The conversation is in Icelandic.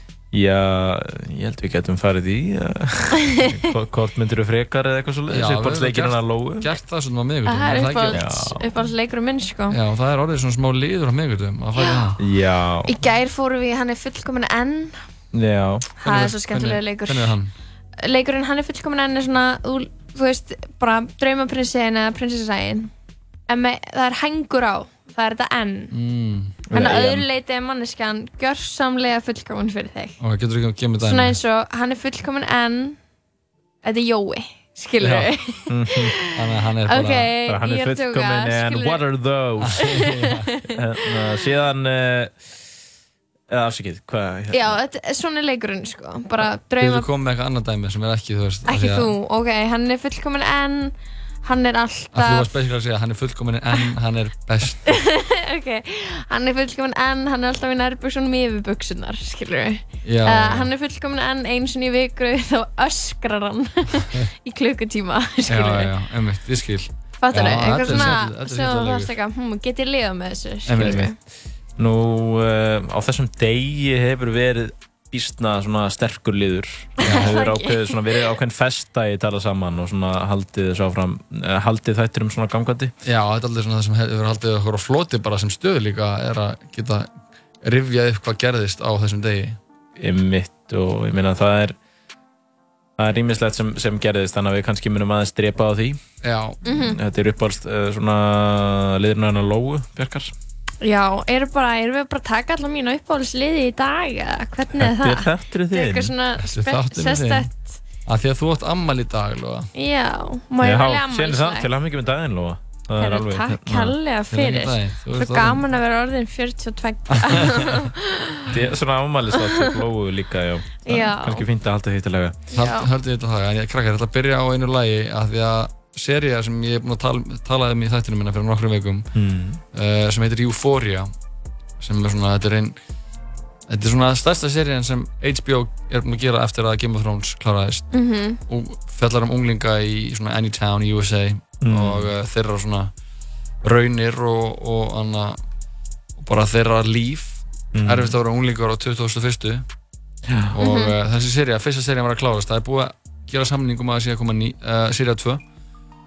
já, ég held við getum farið í eh, hvort myndir við frekar eða eitthvað svo Já, leiðis við uppáhalds höfum leikinn gert- það svona á Það miðgutum. er ekki? uppáhalds, Já. uppáhalds leikur minn, sko. Já, það er orðið svona smá liður á að fara í það. já, Í gær fórum við Hann er fullkomin enn. já Það er svo skemmtilega leikur. Hvernig er hann? Leikurinn Hann er fullkomin enn er svona, þú, þú veist, bara draumaprinsin eða prinsessægin. En með, það er hengur á. Það er þetta enn. Mm. Þannig að öðru leiti er manneskjan gjörsamlega fullkomin fyrir þig. Ok, getur ekki að mig dæmi? Svona eins og hann er fullkomin enn. Þetta er Jói, skilur við. Þannig að hann er bara... Ok, bara hann er að tjóka, fullkomin and skilur what are those hérna, síðan uh, Eða afsikið, hvað? hérna? Já, þetta, er- svona er leikurinn sko Bara Þú drauma, komið með eitthvað annað dæmi sem er ekki, þú veist af ekki þú Ok, hann er fullkomin en Hann er að Þú varst alltaf basically að segja að hann er fullkominn en hann er best Ok, hann er fullkomin en Hann er alltaf í nærbuksunum yfir buksunar Skilur við Já, uh, Hann er fullkomin en einu sinni í viku Þá öskrar hann Í klukkutíma já, Skilur við já, einmitt, ég skil Fattar Já, þau? þetta Eitthvað er svona skemmtilegt- þetta er sem þú skemmtilegur. þarfst eitthvað hm, Get ég lifað með þessu? Einmitt, Skilur við einmitt. Nú, uh, á þessum degi hefur verið býstna svona sterkur liður. Það hefur Ok. ákveðið svona verið ákveðin festa í tala saman og svona haldið áfram uh, haldið þættir um svona gangandi. Já, þetta er aldrei svona það sem hefur haldið okkur á floti bara sem stöðu líka er að geta rifjað upp hvað gerðist á þessum degi. Mitt og ég meina það er það er rýmislegt sem, sem gerðist þannig að við kannski munum aðeins drepa á því. Já, þetta er uppáhalds uh, svona liðurinn hennar Lóu Bjarkar Já, erum við bara að taka allar mínu uppáhaldsliði í dag eða hvernig er það? Þetta er þáttur Þetta er eitthvað þinn svona þinn. sérstætt af því að þú átt ammal í dag, Lóa Já, má ég velja síðan er það ammælislega? til að mikið með daginn Lóa það er alveg Takk hérna, kærlega fyrir Til. Þú Svo gaman að vera orðin 42 þetta er svona ámælistáttur Lóu líka já, Það er kannski fínt að halda því til lega Hald, Já. haldið þetta það, en ég krakkar, ég ætla að byrja á einu lagi af því að seria sem ég er búin að tala, tala um í þættinu minna fyrir nokkrum vikum mm. uh, sem heitir Euphoria sem er svona, þetta er einn þetta er svona stærsta serían sem HBO er búin að gera eftir að Game of Thrones kláraðist Mhm. og fjallar um unglinga í svona Anytown í USA Mm. og uh, þeirra svona raunir og, og, anna, og bara þeirra líf Mm. erfitt að vera unglingar á 2001 og Mhm. uh, þessi seria, fyrsta seria var að klárast það er búið að gera samning um að það sé að koma ný, uh, seria 2